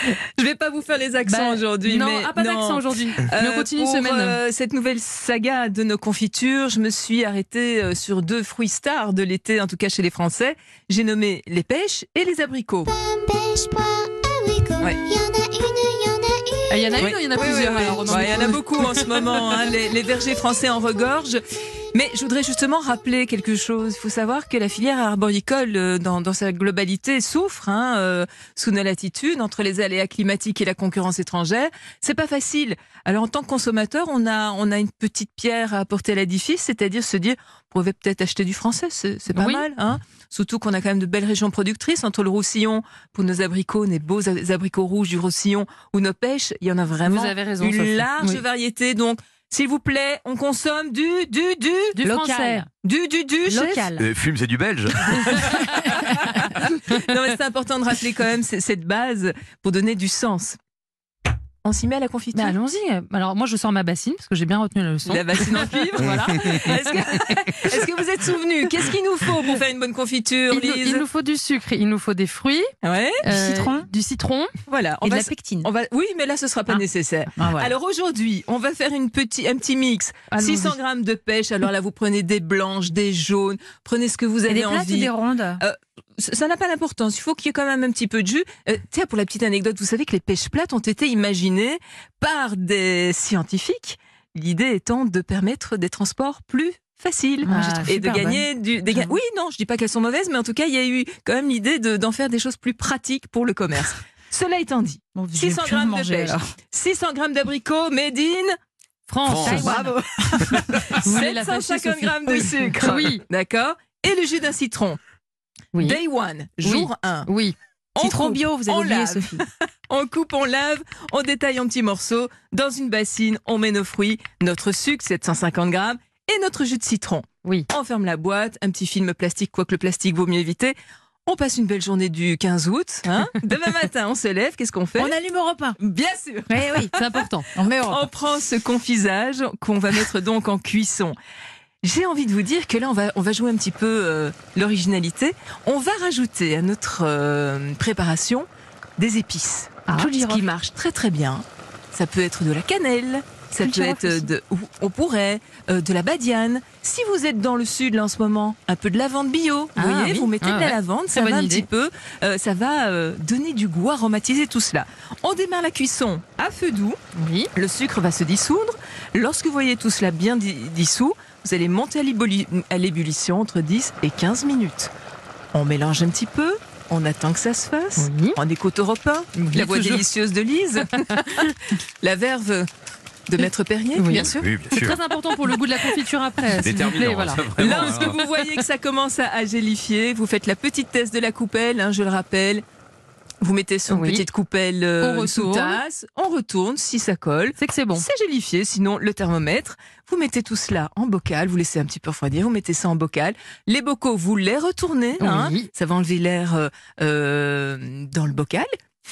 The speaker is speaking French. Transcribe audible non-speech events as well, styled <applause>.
Je vais pas vous faire les accents Bah, aujourd'hui. non, mais ah, pas non. d'accent aujourd'hui. Euh, Mais on continue une pour, semaine. euh, cette nouvelle saga de nos confitures, je me suis arrêtée euh, sur deux fruits stars de l'été, en tout cas chez les Français. J'ai nommé les pêches et les abricots. Pêche poire, abricot. Ouais. Y en a une, y en a une. Ah, Il y en a une Oui. ou il y en a Oui, plusieurs oui, oui. alors, Romain Ouais, Il y en a beaucoup en ce <laughs> moment. hein. Les, les vergers français en regorgent. Mais je voudrais justement rappeler quelque chose. Il faut savoir que la filière arboricole, euh, dans, dans sa globalité, souffre hein, euh, sous nos latitudes, entre les aléas climatiques et la concurrence étrangère. C'est pas facile. Alors, en tant que consommateur, on a, on a une petite pierre à apporter à l'édifice, c'est-à-dire se dire, on pourrait peut-être acheter du français, c'est c'est pas Oui. mal. Hein Surtout qu'on a quand même de belles régions productrices, entre le Roussillon, pour nos abricots, nos beaux a- abricots rouges du Roussillon, ou nos pêches, il y en a vraiment Vous avez raison. une Sophie. large Oui. variété. Donc, s'il vous plaît, on consomme du, du, du, Du français. Du, du, du, chef. Local. Euh, fume, c'est du belge. Non, mais c'est important de rappeler quand même c- cette base pour donner du sens. On s'y met à la Mais confiture. Bah, allons-y. Alors moi je sors ma bassine parce que j'ai bien retenu la leçon. la bassine en cuivre, voilà. Est-ce que, est-ce que vous êtes souvenu Qu'est-ce qu'il nous faut pour faire une bonne confiture, Il nous, Lise il nous faut du sucre, il nous faut des fruits, Ouais, euh, citron. du citron voilà. On et va, de la s- pectine. on va, oui, mais là, ce sera pas Ah. nécessaire. Ah, voilà. Alors aujourd'hui, on va faire une petit, un petit mix. Ah Allons-y. 600 grammes de pêche. Alors là, vous prenez des blanches, des jaunes, prenez ce que vous Et avez des plates ou envie. Euh, des rondes Ça ça n'a pas d'importance. Il faut qu'il y ait quand même un petit peu de jus. Euh, tiens, pour la petite anecdote, vous savez que les pêches plates ont été imaginées par des scientifiques. L'idée étant de permettre des transports plus faciles Ah, j'ai trouvé et de super gagner du. Des Ah. gains. J'avoue. Oui, non, je dis pas qu'elles sont mauvaises, mais en tout cas, il y a eu quand même l'idée de- d'en faire des choses plus pratiques pour le commerce. Cela étant dit, Bon, j'ai 600 plus grammes de mangé, pêche. alors. 600 grammes d'abricots, made in France. France. Taïwan. Bravo. Vous voulez la pêcher, 750 Sophie grammes de Oui. sucre. Oui, D'accord Et le jus d'un citron. oui, Day one, jour 1. oui. Citron bio, vous avez on oublié, lave. Sophie. <laughs> On coupe, on lave, on détaille en petits morceaux. Dans une bassine, on met nos fruits, notre sucre, 750 grammes, et notre jus de citron. Oui. On ferme la boîte, un petit film plastique, quoique le plastique vaut mieux éviter. On passe une belle journée du 15 août. <laughs> hein. Demain matin, on se lève, qu'est-ce qu'on fait On allume Europe 1. Bien sûr Oui, <laughs> oui. C'est important. On met Europe On prend ce confisage qu'on va mettre donc en cuisson. J'ai envie de vous dire que là, on va, on va jouer un petit peu euh, l'originalité. On va rajouter à notre euh, préparation des épices. Ah, ce qui marche très très bien. Ça peut être de la cannelle, ça Une peut girofle être aussi. de, ou- on pourrait, euh, de la badiane. Si vous êtes dans le sud là en ce moment, un peu de lavande bio. Ah, vous voyez, oui. vous mettez Ah, de la ouais. lavande, ça bonne va un idée. petit peu, euh, ça va euh, donner du goût, aromatiser tout cela. On démarre la cuisson à feu doux. Oui. Le sucre va se dissoudre. Lorsque vous voyez tout cela bien di- dissous, vous allez monter à l'ébuli- à l'ébullition entre 10 et 15 minutes. On mélange un petit peu, on attend que ça se fasse. Oui. On écoute européen, Oui, la voix toujours. délicieuse <laughs> de Lise, la verve de Maître Perrier, Oui. bien sûr. Oui, bien C'est sûr. très important pour le goût de la confiture après. s'il vous plaît, Déterminant. voilà. ça, vraiment, Lorsque hein. vous voyez que ça commence à, à gélifier, vous faites la petite test de la coupelle, hein, je le rappelle. Vous mettez sur une Oui. petite coupelle euh, On sous retourne. tasse, on retourne si ça colle. C'est que c'est bon. C'est gélifié, sinon le thermomètre. Vous mettez tout cela en bocal, vous laissez un petit peu refroidir, vous mettez ça en bocal. Les bocaux, vous les retournez. hein. Oui. ça va enlever l'air euh, euh, dans le bocal.